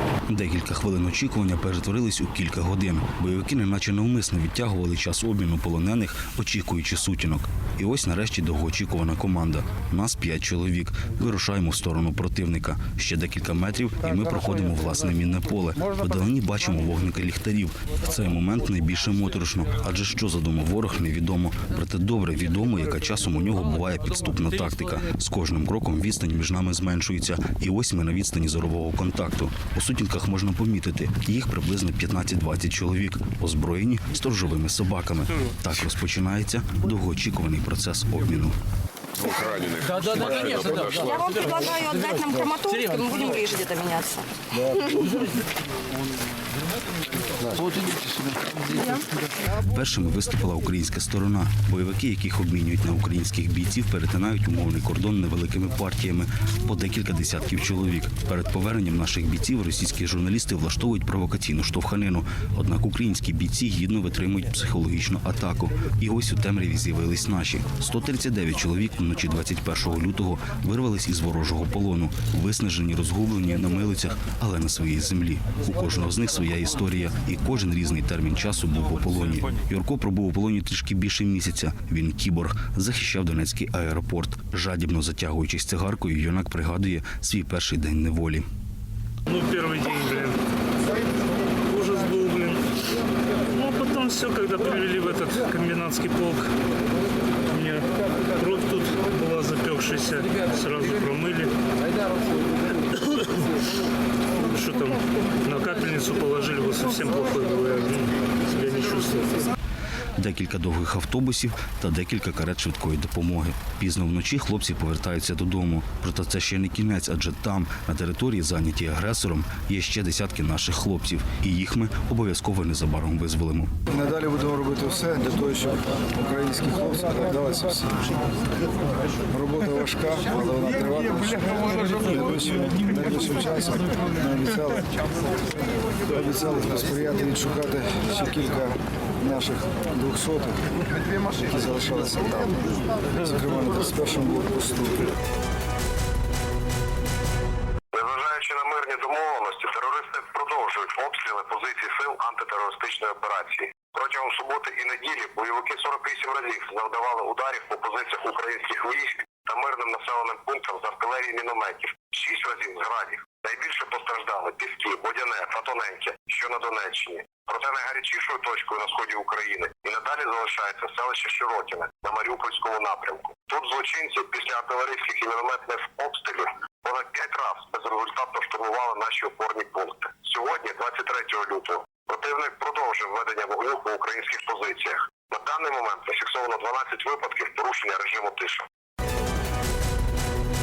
Декілька хвилин очікування перетворились у кілька годин. Бойовики неначе навмисно відтягували час обміну полонених, очікуючи сутінок. І ось нарешті довгоочікувана команда. Нас п'ять чоловік. Вирушаємо в сторону противника. Ще декілька метрів, і ми проходимо власне мінне поле. Вдалині бачимо вогники ліхтарів. В цей момент найбільше моторошно, адже що задумав ворог, невідомо. Проте добре відомо, яка часом у нього буває підступна тактика. З кожним кроком відстань між нами зменшується, і ось ми на відстані зорового контакту. У сутінках можна помітити їх приблизно 15-20 чоловік, озброєні сторожовими собаками. Так розпочинається довгоочікуваний процес обміну. Да, да, да, конечно, да. Я вам предлагаю отдать нам Краматорск, и мы будем ближе где-то меняться. Першими виступила українська сторона. Бойовики, яких обмінюють на українських бійців, перетинають умовний кордон невеликими партіями по декілька десятків чоловік. Перед поверненням наших бійців російські журналісти влаштовують провокаційну штовханину. Однак українські бійці гідно витримують психологічну атаку. І ось у темряві з'явились наші 139 чоловік вночі 21 лютого вирвались із ворожого полону, виснажені, розгублені на милицях, але на своїй землі. У кожного з них своя історія, і Кожен різний термін часу був у полоні. Юрко пробув у полоні трішки більше місяця. Він кіборг захищав Донецький аеропорт. Жадібно затягуючись цигаркою, юнак пригадує свій перший день неволі. Ну, перший день, блін. Ужас був, блін. Ну, а потім все, коли привели в этот комбінатський полк. У мене тут була запекшаяся, сразу промили. Что там, на капельницу положили, вот совсем плохой был, я ну, себя не чувствовал. Декілька довгих автобусів та декілька карет швидкої допомоги. Пізно вночі хлопці повертаються додому. Проте це ще не кінець, адже там, на території, зайнятій агресором, є ще десятки наших хлопців, і їх ми обов'язково незабаром визволимо. Надалі будемо робити все для того, щоб українські хлопці поверталися всі. Робота важка, але вона триватиме. Найближчим часом ми обіцяли, обіцяли посприяти відшукати ще кілька наших двохсотих, які залишалися там, зокрема на 21-му блокпосту. Незважаючи на мирні домовленості, терористи продовжують обстріли позицій сил антитерористичної операції. Протягом суботи і неділі бойовики 48 разів завдавали ударів по позиціях українських військ та мирним населеним пунктам з артилерії мінометів. Шість разів з градів. Найбільше постраждали Піски, Бодяне та Тоненьке, що на Донеччині. Проте найгарячішою точкою на сході України і надалі залишається селище Широкіне на Маріупольському напрямку. Тут злочинці після артилерійських і мінометних обстрілів понад п'ять разів безрезультатно штурмували наші опорні пункти. Сьогодні, 23 лютого, противник продовжив ведення вогню по українських позиціях. На даний момент зафіксовано 12 випадків порушення режиму тиші.